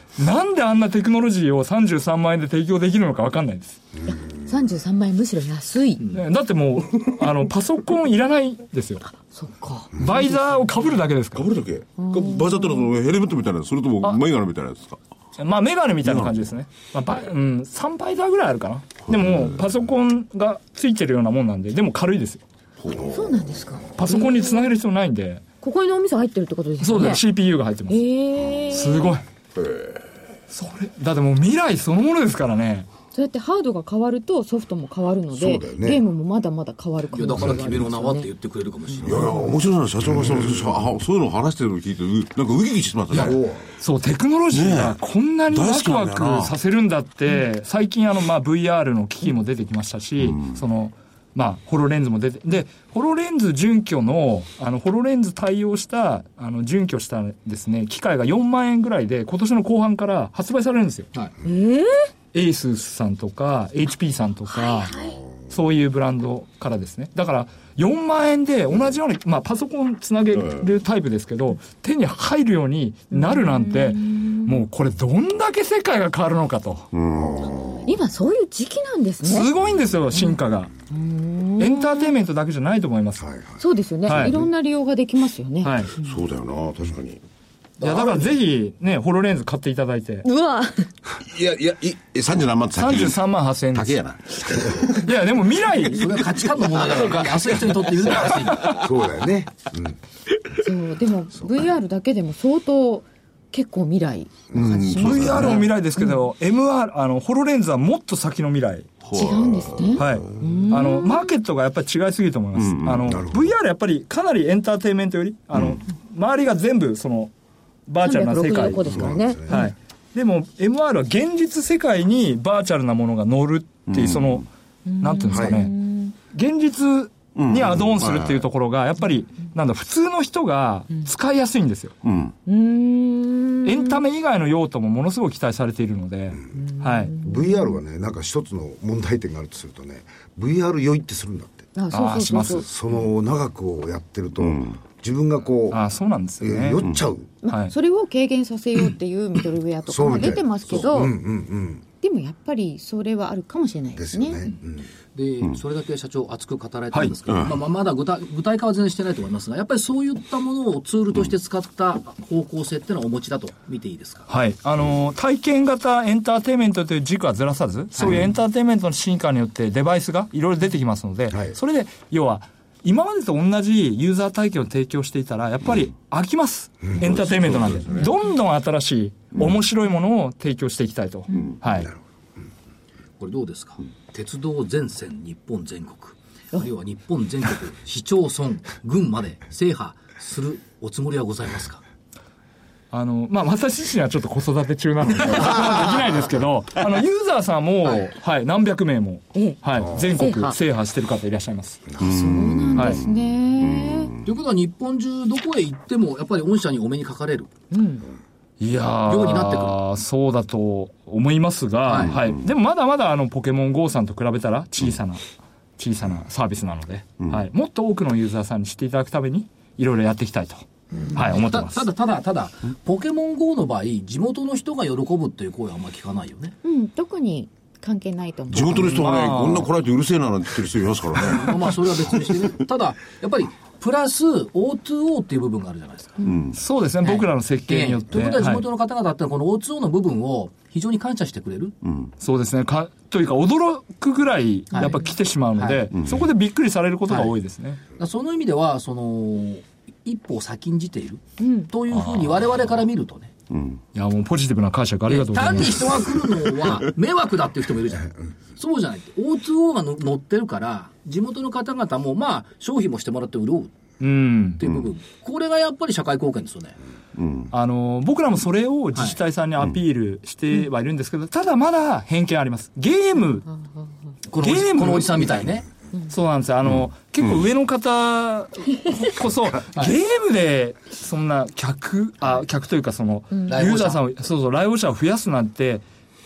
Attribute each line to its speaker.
Speaker 1: う、なんであんなテクノロジーを33万円で提供できるのかわかんないです。
Speaker 2: 33万円むしろ安い、
Speaker 1: ねだって もう、あの、パソコンいらないですよ。
Speaker 2: そっか
Speaker 1: バイザーをかぶるだけですか
Speaker 3: かぶるだけバイザーってのはヘルメットみたいなやつそれともメガネみたいなやつですか
Speaker 1: ら。 まあ、メガネみたいな感じですね。まあ、バイうん、3バイザーぐらいあるかな。でも、パソコンがついてるようなもんなんで、でも軽いですよ。
Speaker 2: そうなんですか
Speaker 1: パソコンにつなげる必要ないんで、
Speaker 2: ここにお店入ってるってことです
Speaker 1: そ
Speaker 2: よ
Speaker 1: うだ
Speaker 2: ね
Speaker 1: よ、CPU が入ってます。
Speaker 2: へえ
Speaker 1: すごい。それ、だってもう未来そのものですからね。
Speaker 2: そうやってハードが変わるとソフトも変わるの
Speaker 4: そ
Speaker 2: で、
Speaker 4: うだよね
Speaker 2: ゲームもまだまだ変わるか
Speaker 5: いや
Speaker 2: も
Speaker 5: だ
Speaker 2: し
Speaker 5: か
Speaker 2: れな
Speaker 5: ら
Speaker 2: いです
Speaker 5: 君の名
Speaker 2: よ
Speaker 5: はって
Speaker 2: ね
Speaker 5: 言ってくれるかもしれ
Speaker 3: いや
Speaker 5: ない
Speaker 3: いや面白いな社長がそうあそういうのを話してるのを聞いてうなんかウキウキしてますね
Speaker 1: そう、テクノロジーが
Speaker 3: ねえ
Speaker 1: こんなにワクワ
Speaker 3: 大好きなんだよな
Speaker 1: クさせるんだって、最近あの、まあ、VR の機器も出てきましたし、その、まあ、ホロレンズも出て、で、ホロレンズ準拠の、あの、ホロレンズ対応した、あの、準拠したですね、機械が4万円ぐらいで、今年の後半から発売されるんですよ。
Speaker 5: はい
Speaker 1: エースさんとか、HP さんとか、そういうブランドからですね。だから、4万円で同じように、まあ、パソコンつなげるタイプですけど、手に入るようになるなんて、もうこれどんだけ世界が変わるのかと。
Speaker 2: 今そういう時期なんですね
Speaker 1: すごいんですよ、進化が。エンターテインメントだけじゃないと思います。はい。
Speaker 2: そうですよね、
Speaker 1: はい
Speaker 2: い、ろんな利用ができますよね、
Speaker 1: い。
Speaker 3: そうだよな確かに
Speaker 1: や、だからぜひ、ね、ホロレンズ買っていただいて。
Speaker 2: うわ
Speaker 3: いやいやいえ30何万ってさっき言う
Speaker 1: 33万8000円で
Speaker 3: 高
Speaker 1: す。
Speaker 3: えやない
Speaker 1: や、でも未来、
Speaker 5: それは価値観の問題だから安い人にとって言うのは安いんだ
Speaker 4: そうだよね。
Speaker 2: そうでも VR だけでも相当結構未来な感じしますね
Speaker 1: VR も未来ですけど、MR、あの、ホロレンズはもっと先の未来。
Speaker 2: 違うんですね
Speaker 1: はい、あのマーケットがやっぱり違いすぎると思います、あの VR やっぱりかなりエンターテインメントよりあの、周りが全部そのバーチャルな世界
Speaker 2: 365ですからね
Speaker 1: はい、でも MR は現実世界にバーチャルなものが乗るっていうその、なんていうんですかね、現実にアドオンするっていうところがやっぱりなんだ普通の人が使いやすいんですよ、
Speaker 3: うん
Speaker 1: エンタメ以外の用途もものすごく期待されているので、はい
Speaker 4: VR はね、なんか一つの問題点があるとするとね、VR 酔いってするんだって。
Speaker 2: あ
Speaker 1: あーします
Speaker 4: その長くをやってると、
Speaker 3: うん
Speaker 4: 自分がこう、
Speaker 1: あーそうなんです
Speaker 4: え
Speaker 1: よ
Speaker 4: ー
Speaker 1: ね。
Speaker 4: 酔っちゃう。
Speaker 2: まあ
Speaker 1: はい
Speaker 2: それを軽減させようっていうミドルウェアとか
Speaker 4: そう
Speaker 2: も
Speaker 4: みたい
Speaker 2: 出てますけ
Speaker 4: そ
Speaker 2: ど、
Speaker 4: ううんうんうん。
Speaker 2: でもやっぱりそれはあるかもしれないで
Speaker 4: です
Speaker 2: す
Speaker 4: よ
Speaker 2: ね。
Speaker 4: ね。
Speaker 5: で、それだけ社長熱く語られたんですけど、まあまあ、まだ具体具体化は全然してないと思いますがやっぱりそういったものをツールとして使った方向性っていうのはお持ちだと見ていいですか
Speaker 1: はい。あのー体験型エンターテインメントという軸はずらさず、そういうエンターテインメントの進化によってデバイスがいろいろ出てきますので、
Speaker 4: はい
Speaker 1: それで、要は、今までと同じユーザー体験を提供していたら、やっぱり飽きます。エンターテインメントなんで。どんどん新しい、面白いものを提供していきたいと。はい。
Speaker 5: これどうですか、鉄道全線日本全国あるいは日本全国市町村郡まで制覇するおつもりはございますか
Speaker 1: あの、まあ、私自身はちょっと子育て中なの で、そこまでできないですけど、あの、ユーザーさんも、はい、何百名も
Speaker 6: ええ、
Speaker 1: はい、全国
Speaker 6: 制覇
Speaker 1: 制覇してる方いらっしゃいます。
Speaker 2: そうなんですね。
Speaker 5: ということは日本中どこへ行ってもやっぱり御社にお目にかかれる
Speaker 1: いやー
Speaker 5: 量になってく
Speaker 1: そうだと思いますが、
Speaker 5: は
Speaker 1: はいい。でもまだまだあの、ポケモン GO さんと比べたら小さな、小さなサービスなので、はい。もっと多くのユーザーさんに知っていただくために、いろいろやっていきたいと、はい、思って
Speaker 5: た
Speaker 1: ます
Speaker 5: た。だただただポケモン GO の場合地元の人が喜ぶっていう声はあんま聞かないよね
Speaker 2: うん、特に関係ないと思う。
Speaker 3: 地元の人はね、
Speaker 1: まあ
Speaker 3: こんな来られてうるせえななんて言ってる人いますからね。
Speaker 5: まあまあそれは別にして ねただやっぱりプラス O2O っていう部分があるじゃないですか、
Speaker 1: そうですね、僕らの設計によっ
Speaker 5: と
Speaker 1: て。
Speaker 5: いうことは地
Speaker 1: はい
Speaker 5: 元の方々ってのはこの O2O の部分を非常に感謝してくれる、
Speaker 1: そうですね。か、というか驚くぐらい、やっぱ来てしまうので、そこでびっくりされることが多いですね。
Speaker 5: だからその意味ではその一歩先んじている、というふうに我々から見るとね
Speaker 1: いや、もうポジティブな解釈ありがとうござい
Speaker 5: 単
Speaker 1: ま
Speaker 5: に人
Speaker 1: す。
Speaker 5: が来るの は迷惑だっていう人もいるじゃないそうじゃない O2O がの乗ってるから地元の方々もまあ商品もしてもらって潤うっ
Speaker 1: うん。
Speaker 5: ていう部分、これがやっぱり社会貢献ですよね
Speaker 1: あの、僕らもそれを自治体さんにアピールしてはいるんですけど、ただまだ偏見あります。ゲーム、
Speaker 5: このおじ
Speaker 1: ゲーム
Speaker 5: このおじさんみたいね
Speaker 1: そうなんですよ。あの、結構上の方こ そ、ゲームで、そんな客、あ、客というかその、ユ
Speaker 5: 来訪者
Speaker 1: ーザーさんを、そうそう、来訪者を増やすなんて、